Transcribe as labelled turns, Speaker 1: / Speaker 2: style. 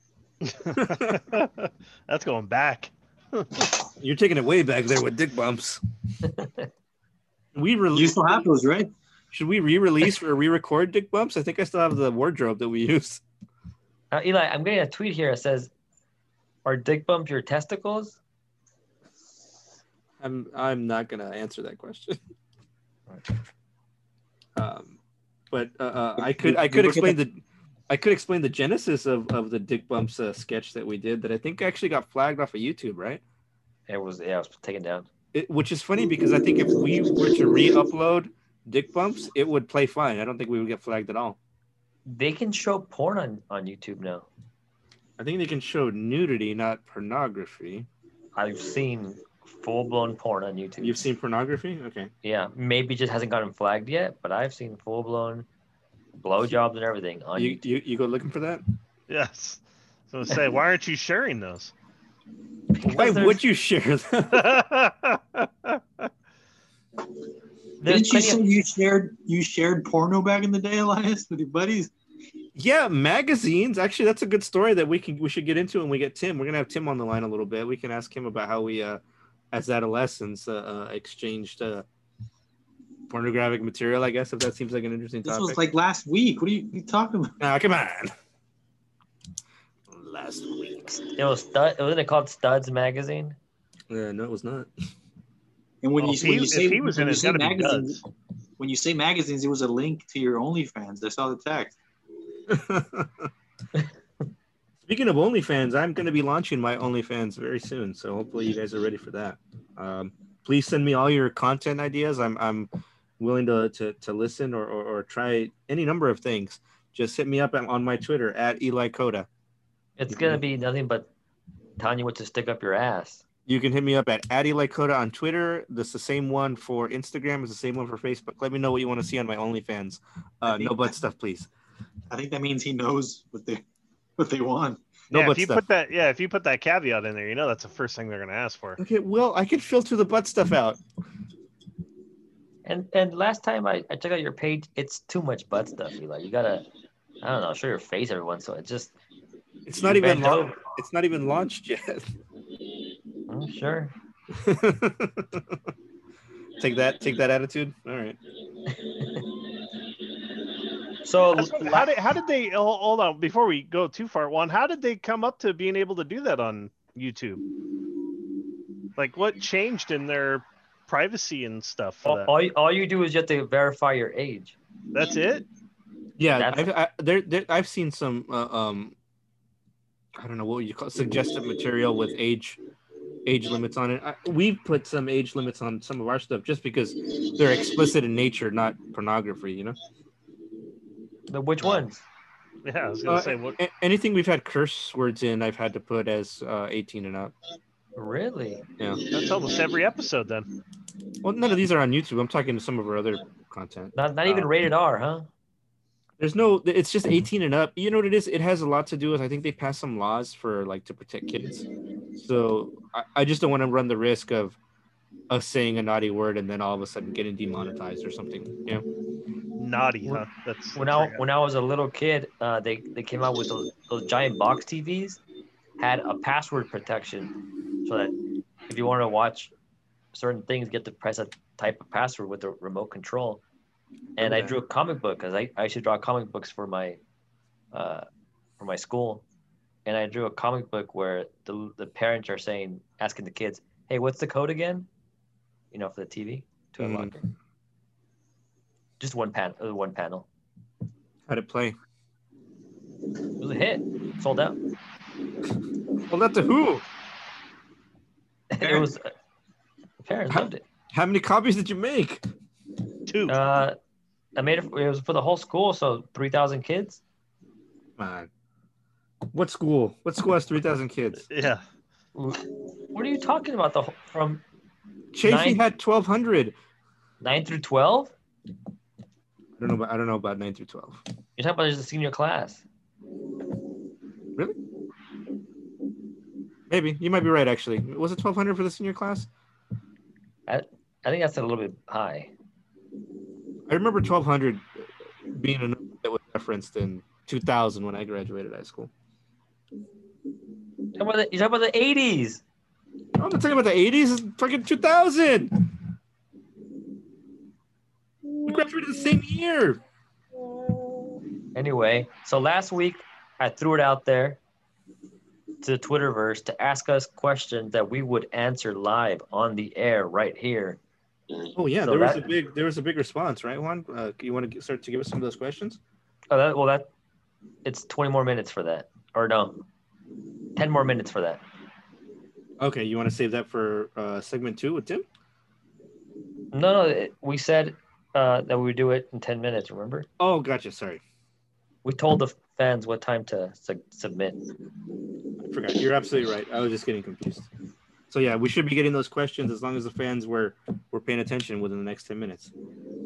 Speaker 1: That's going back.
Speaker 2: You're taking it way back there with dick bumps. we
Speaker 3: to. You
Speaker 2: release.
Speaker 3: still have those, right?
Speaker 2: Should we re-release or re-record dick bumps? I think I still have the wardrobe that we use.
Speaker 4: Now, Uh, Eli, I'm getting a tweet here. that says, "Are dick bumps your testicles?"
Speaker 2: I'm I'm not gonna answer that question.
Speaker 4: Right.
Speaker 2: Um, but uh, uh, I could I could explain the I could explain the genesis of of the Dick Bumps uh, sketch that we did that I think actually got flagged off of YouTube, right?
Speaker 4: It was yeah, it was taken down.
Speaker 2: It, which is funny because I think if we were to re-upload Dick Bumps, it would play fine. I don't think we would get flagged at all.
Speaker 4: They can show porn on on YouTube now.
Speaker 2: I think they can show nudity, not pornography.
Speaker 4: I've seen full blown porn on YouTube.
Speaker 2: You've seen pornography? Okay.
Speaker 4: Yeah, maybe it just hasn't gotten flagged yet, but I've seen full blown blowjobs and everything on
Speaker 2: You,
Speaker 4: YouTube
Speaker 2: you you go looking for that?
Speaker 1: Yes. So I say, why aren't you sharing those?
Speaker 4: because
Speaker 2: Why
Speaker 4: there's-
Speaker 2: would you share that?
Speaker 4: there's
Speaker 3: Didn't you
Speaker 4: plenty of-
Speaker 3: say you shared you shared porno back in the day, Elias, with your buddies?
Speaker 2: yeah, magazines. Actually, that's a good story that we can we should get into when we get Tim. We're gonna have Tim on the line a little bit. We can ask him about how we, uh, as adolescents, uh, uh, exchanged uh, pornographic material. I guess if that seems like an interesting
Speaker 3: This
Speaker 2: topic.
Speaker 3: was like last week. What are you, what are you talking about?
Speaker 2: Ah, come on. Last week.
Speaker 4: it was stud, wasn't it called Studs magazine?
Speaker 2: Yeah, no, it was not.
Speaker 3: And when
Speaker 1: Well,
Speaker 3: you
Speaker 1: if
Speaker 3: when
Speaker 1: he-
Speaker 3: you say
Speaker 1: if he was in
Speaker 3: when you
Speaker 1: it, it's
Speaker 3: say
Speaker 1: gotta be
Speaker 3: magazines, when you say magazines, it was a link to your OnlyFans. I saw the text.
Speaker 2: Speaking of OnlyFans, I'm going to be launching my OnlyFans very soon, so hopefully you guys are ready for that. Um, please send me all your content ideas. I'm I'm willing to to, to listen or, or or try any number of things. Just hit me up on- on my Twitter at Eli Coda.
Speaker 4: It's
Speaker 2: Mm-hmm.
Speaker 4: gonna be nothing but telling you what to stick up your ass.
Speaker 2: You can hit me up at at Eli Coda on Twitter. That's the same one for Instagram. It's the same one for Facebook. Let me know what you want to see on my OnlyFans. Uh, no butt stuff, please.
Speaker 3: I think that means he knows what they what they want.
Speaker 2: No
Speaker 1: yeah,
Speaker 2: butt
Speaker 1: if you
Speaker 2: stuff.
Speaker 1: put that yeah, if you put that caveat in there, you know that's the first thing they're gonna ask for.
Speaker 2: Okay, well, I can filter the butt stuff out.
Speaker 4: And and last time I, I checked out your page, it's too much butt stuff. You like you gotta I don't know, show your face every once in a while. Just
Speaker 2: It's not
Speaker 4: you
Speaker 2: even
Speaker 4: bend
Speaker 2: lau-
Speaker 4: over.
Speaker 2: it's not even launched yet.
Speaker 4: Mm, sure.
Speaker 2: take that take that attitude. All right.
Speaker 4: So
Speaker 1: That's what- how did how did they oh, hold on before we go too far, Juan? How did they come up to being able to do that on YouTube? Like what changed in their privacy and stuff? For
Speaker 4: all,
Speaker 1: that?
Speaker 4: all, you, all you do is you have to verify your age.
Speaker 1: That's it.
Speaker 2: Yeah,
Speaker 4: That's-
Speaker 2: I've I, there, there I've seen some uh, um I don't know what would you call it, suggestive material with age age limits on it. I, we've put some age limits on some of our stuff just because they're explicit in nature, not pornography, you know.
Speaker 4: The, which ones?
Speaker 1: Yeah, I was gonna
Speaker 2: Uh,
Speaker 1: say what.
Speaker 2: A- anything we've had curse words in, I've had to put as uh, 18 and up.
Speaker 4: Really?
Speaker 2: Yeah.
Speaker 1: That's almost every episode then.
Speaker 2: Well, none of these are on YouTube. I'm talking to some of our other content.
Speaker 4: Not not even
Speaker 2: Uh,
Speaker 4: rated R, huh?
Speaker 2: There's no. It's just 18 and up. You know what it is? It has a lot to do with. I think they passed some laws for like to protect kids. So I, I just don't want to run the risk of us saying a naughty word and then all of a sudden getting demonetized or something. Yeah.
Speaker 1: Naughty, huh? That's
Speaker 4: when I when I was a little kid, uh, they they came out with those, those giant box TVs, had a password protection, so that if you want to watch certain things, get to press a type of password with the remote control. And I
Speaker 2: Okay.
Speaker 4: drew a comic book because I, I used to draw comic books for my uh, for my school, and I drew a comic book where the the parents are saying asking the kids, "Hey, what's the code again?" You know, for the TV to
Speaker 2: Mhm.
Speaker 4: unlock it. Just one pan, uh, one panel.
Speaker 2: How'd it play?
Speaker 4: It was a hit. Sold out.
Speaker 2: Well, that's the who.
Speaker 4: it was. uh, Parents loved it.
Speaker 2: How many copies did you make?
Speaker 1: two.
Speaker 4: Uh, I made it. It was for the whole school, so three thousand kids.
Speaker 2: Come on. What school? What school has 3,000 kids?
Speaker 1: yeah.
Speaker 4: What are you talking about? The whole- from
Speaker 2: Chafee
Speaker 4: Nine.
Speaker 2: had 1,200.
Speaker 4: nine through twelve.
Speaker 2: I don't know. About, I don't know about nine through 12.
Speaker 4: You're talking about just the senior class.
Speaker 2: Maybe you might be right. Actually, was it 1,200 for the senior class?
Speaker 4: I think that's a little bit high.
Speaker 2: I remember 1200 being a number that was referenced in 2000 when I graduated high school.
Speaker 4: You're talking about the, you're talking about the eighties.
Speaker 2: Oh, I'm not talking about the 80s, it's fucking 2000. We graduated the same year.
Speaker 4: Anyway, so last week I threw it out there to the Twitterverse to ask us questions that we would answer live on the air right here
Speaker 2: Oh yeah,
Speaker 4: So
Speaker 2: there was
Speaker 4: that-
Speaker 2: a big there was a big response, right, Juan? Uh, you want to start to give us some of those questions?
Speaker 4: Oh, that, well, that it's 20 more minutes for that, or no, 10 more minutes for that.
Speaker 2: Okay, you want to save that for uh, segment two with Tim?
Speaker 4: No, no, it, we said uh, that we would do it in 10 minutes. Remember,
Speaker 2: Oh, gotcha. Sorry,
Speaker 4: we told the fans what time to su- submit.
Speaker 2: I forgot. You're absolutely right. I was just getting confused. So yeah, we should be getting those questions as long as the fans were were paying attention within the next ten minutes.